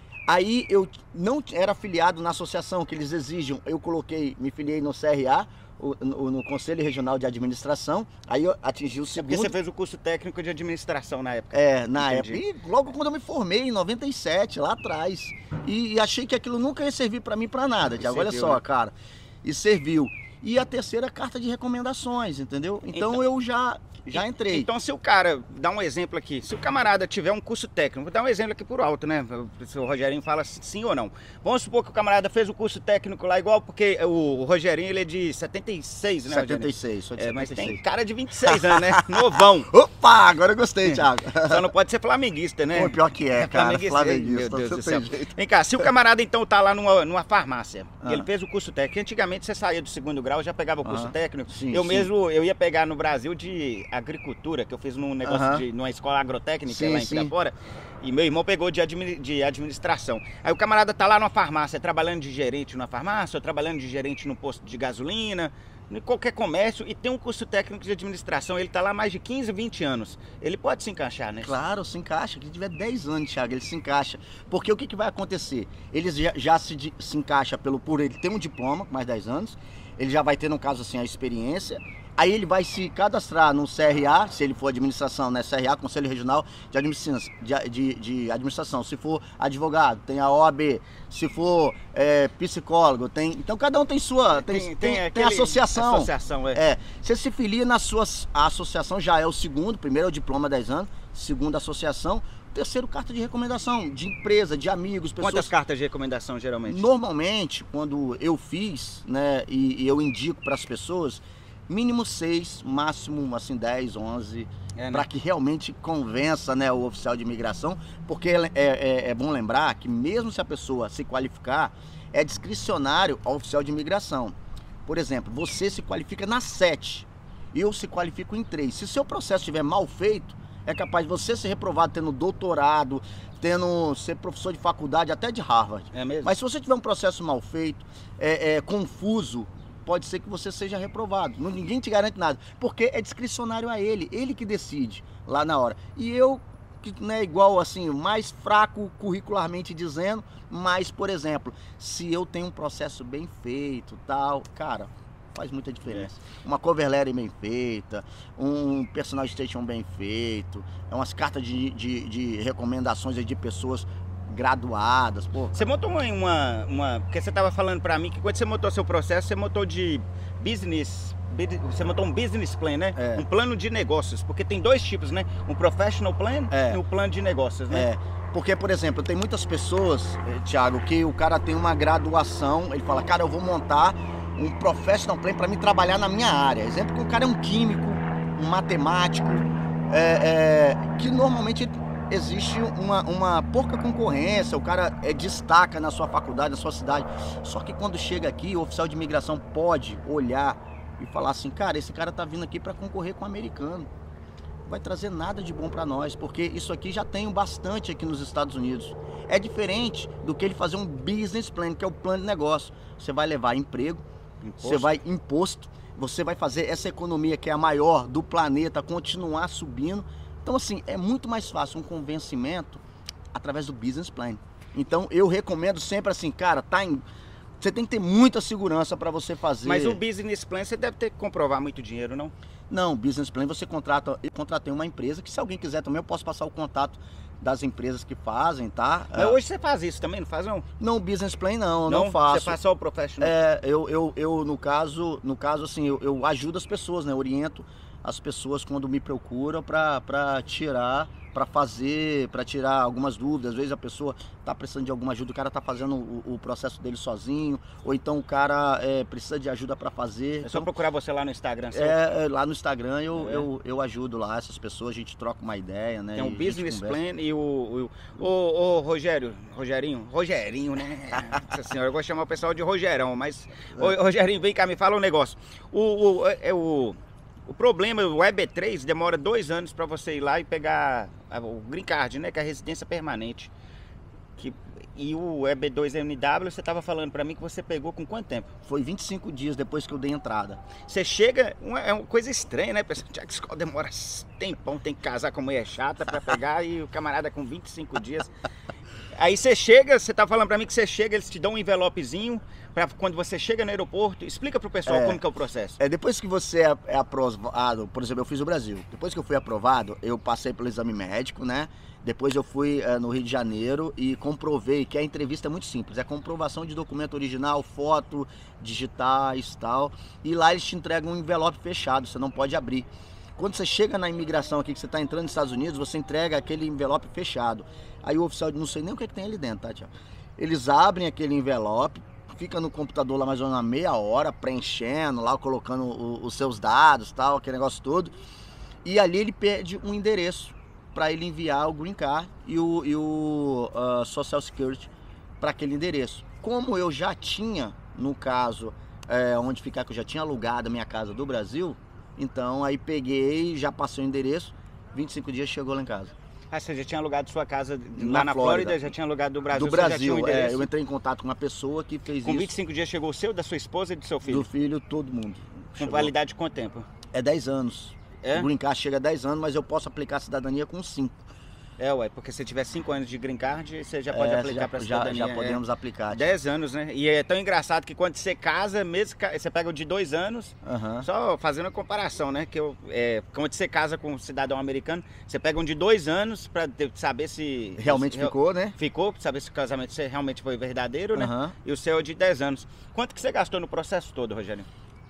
Aí eu não era afiliado na associação que eles exigem. Eu coloquei, me filiei no CRA, no, no Conselho Regional de Administração. Aí eu atingi o É porque segundo. você fez o curso técnico de administração na época. É, na Entendi. época. E logo quando eu me formei, em 97, lá atrás. E, e achei que aquilo nunca ia servir pra mim pra nada, Tiago. Olha só, né? cara. E serviu. E a terceira carta de recomendações, entendeu? Então, Então- eu já, já entrei. Então, se o cara, dá um exemplo aqui, se o camarada tiver um curso técnico, vou dar um exemplo aqui por alto, né? Se o Rogerinho fala sim ou não. Vamos supor que o camarada fez o curso técnico lá, igual porque o Rogerinho ele é de 76, né? Rogerinho? 76, sou de É, mas 76. tem cara de 26 anos, né? Novão. Opa, agora eu gostei, Thiago. Só não pode ser flamenguista, né? Pô, pior que é, cara. Flamenguista, Flamenguista, meu Deus do céu. jeito. Vem cá, se o camarada então tá lá numa, numa farmácia, Ah. ele fez o curso técnico, antigamente você saía do segundo grau, já pegava o curso Aham. técnico. Sim, eu sim. mesmo, eu ia pegar no Brasil de agricultura, que eu fiz num negócio Aham. de, numa escola agrotécnica Sim, lá em. Pirapora, e meu irmão pegou de, admi- de administração. Aí o camarada tá lá numa farmácia, trabalhando de gerente numa farmácia, ou trabalhando de gerente num posto de gasolina, em qualquer comércio, e tem um curso técnico de administração, ele tá lá há mais de 15, 20 anos. Ele pode se encaixar, né? Claro, se encaixa. Que tiver 10 anos, Thiago, ele se encaixa. Porque o que, que vai acontecer? Ele já, já se, se encaixa pelo por ele ter um diploma, com mais 10 anos. Ele já vai ter, no caso assim, a experiência. Aí ele vai se cadastrar no CRA, se ele for administração, né? CRA, Conselho Regional de Administração. De, de- de administração. Se for advogado, tem a OAB. Se for é, psicólogo, tem. Então cada um tem sua. Tem, tem, tem aquele- associação. Associação, é. É, você se filia na sua a associação, já é o segundo, primeiro é o diploma 10 anos, segundo associação, terceiro carta de recomendação de empresa, de amigos, pessoas. Quantas cartas de recomendação geralmente? Normalmente, quando eu fiz, né, e, e eu indico para as pessoas, mínimo seis, máximo assim 10, 11, É, né? para que realmente convença, né, o oficial de imigração, porque é, é- é bom lembrar que mesmo se a pessoa se qualificar, é discricionário ao oficial de imigração. Por exemplo, você se qualifica na 7, eu se qualifico em 3. Se seu processo estiver mal feito, é capaz de você ser reprovado tendo doutorado, tendo ser professor de faculdade, até de Harvard. É mesmo? Mas se você tiver um processo mal feito, é, é, confuso, pode ser que você seja reprovado. Ninguém te garante nada, porque é discricionário a ele, ele que decide lá na hora. E eu, que não é igual assim, mais fraco curricularmente dizendo, mas, por exemplo, se eu tenho um processo bem feito, tal, cara, faz muita diferença. Uma cover letter bem feita, um personal station bem feito, é umas cartas de, de, de recomendações de pessoas graduadas, pô. Você montou uma, uma, Porque você estava falando para mim que quando você montou seu processo, você montou de business. Você montou um business plan, né? É. Um plano de negócios. Porque tem dois tipos, né? Um professional plan É. e um plano de negócios, né? É, porque, por exemplo, tem muitas pessoas, eh, Thiago, que o cara tem uma graduação, ele fala, cara, eu vou montar um professional plan para me trabalhar na minha área. Exemplo que o cara é um químico, um matemático, é, é, que normalmente existe uma, uma pouca concorrência, o cara é, destaca na sua faculdade, na sua cidade. Só que quando chega aqui, o oficial de imigração pode olhar e falar assim, cara, esse cara tá vindo aqui para concorrer com o americano. vai trazer nada de bom para nós, porque isso aqui já tem bastante aqui nos Estados Unidos. É diferente do que ele fazer um business plan, que é o plano de negócio. Você vai levar emprego, Imposto. você vai imposto, você vai fazer essa economia que é a maior do planeta continuar subindo. Então assim, é muito mais fácil um convencimento através do business plan. Então eu recomendo sempre assim, cara, tá em você tem que ter muita segurança para você fazer. Mas o business plan você deve ter que comprovar muito dinheiro, não? Não, business plan você contrata, eu contratei uma empresa que se alguém quiser também eu posso passar o contato das empresas que fazem, tá? Mas hoje você faz isso também, não faz não? Não, business plan não, eu não, faço. Você faz só o professional? É, eu, eu, eu no caso, no caso assim, eu, eu ajudo as pessoas, né? Eu oriento as pessoas quando me procuram para tirar, para fazer, para tirar algumas dúvidas. Às vezes a pessoa tá precisando de alguma ajuda, o cara tá fazendo o, o processo dele sozinho, ou então o cara é, precisa de ajuda para fazer. É só Então, procurar você lá no Instagram. seu. é, é, lá no Instagram eu, É. eu, eu ajudo lá essas pessoas, a gente troca uma ideia, né? Tem um business plan e o. O, o, o Rogério. Rogerinho? Rogerinho, né? Nossa senhora, eu vou chamar o pessoal de Rogerão, mas. Ô, Rogerinho, vem cá, me fala um negócio. O, o, é, o, o problema, o EB3 demora dois anos para você ir lá e pegar o Green Card, né? Que é a residência permanente. Que, e o EB2MW, você estava falando para mim que você pegou com quanto tempo? Foi 25 dias depois que eu dei entrada. Você chega, uma- é uma coisa estranha, né? Pessoal, Jack Scott demora tempão, tem que casar com mulher chata pra pegar e o camarada com 25 dias. Aí você chega, você tá falando pra mim que você chega, eles te dão um envelopezinho pra quando você chega no aeroporto. Explica pro pessoal É. como que é o processo. É, depois que você é, é aprovado, por exemplo, eu fiz o Brasil. Depois que eu fui aprovado, eu passei pelo exame médico, né? Depois eu fui eh, no Rio de Janeiro e comprovei que a entrevista é muito simples. É comprovação de documento original, foto, digitais tal. E lá eles te entregam um envelope fechado, você não pode abrir. Quando você chega na imigração aqui, que você está entrando nos Estados Unidos, você entrega aquele envelope fechado. Aí o oficial, não sei nem o que, é que tem ali dentro, tá? Eles abrem aquele envelope, fica no computador lá mais ou menos uma meia hora, preenchendo lá, colocando o- os seus dados, tal, aquele negócio todo. E ali ele pede um endereço para ele enviar o green card e o, e o ah, social security para aquele endereço. Como eu já tinha, no caso, é, onde ficar que eu já tinha alugado a minha casa do Brasil, então aí peguei, já passei o endereço, 25 dias chegou lá em casa. Ah, você já tinha alugado sua casa de- Na lá na Flórida, Flórida. já tinha alugado do Brasil, do Brasil, um é, eu entrei em contato com uma pessoa que fez Com isso. 25 dias chegou o seu, da sua esposa e do seu filho. Do filho, todo mundo. Com Chegou. validade de quanto tempo? É 10 anos. É? O Green Card chega a 10 anos, mas eu posso aplicar a cidadania com 5. É, ué, porque se tiver 5 anos de green card, você já pode É, aplicar já, cidadania. já é. podemos aplicar. 10 anos, né? E é tão engraçado que quando você casa, mesmo você pega o de dois anos, Aham. só fazendo a comparação, né? Que eu, é, quando você casa com um cidadão americano, você pega um de dois anos pra ter- saber se. Realmente se- ficou, né? Ficou, pra saber se o casamento realmente foi verdadeiro, né? E o seu é de 10 anos. Quanto que você gastou no processo todo, Rogério?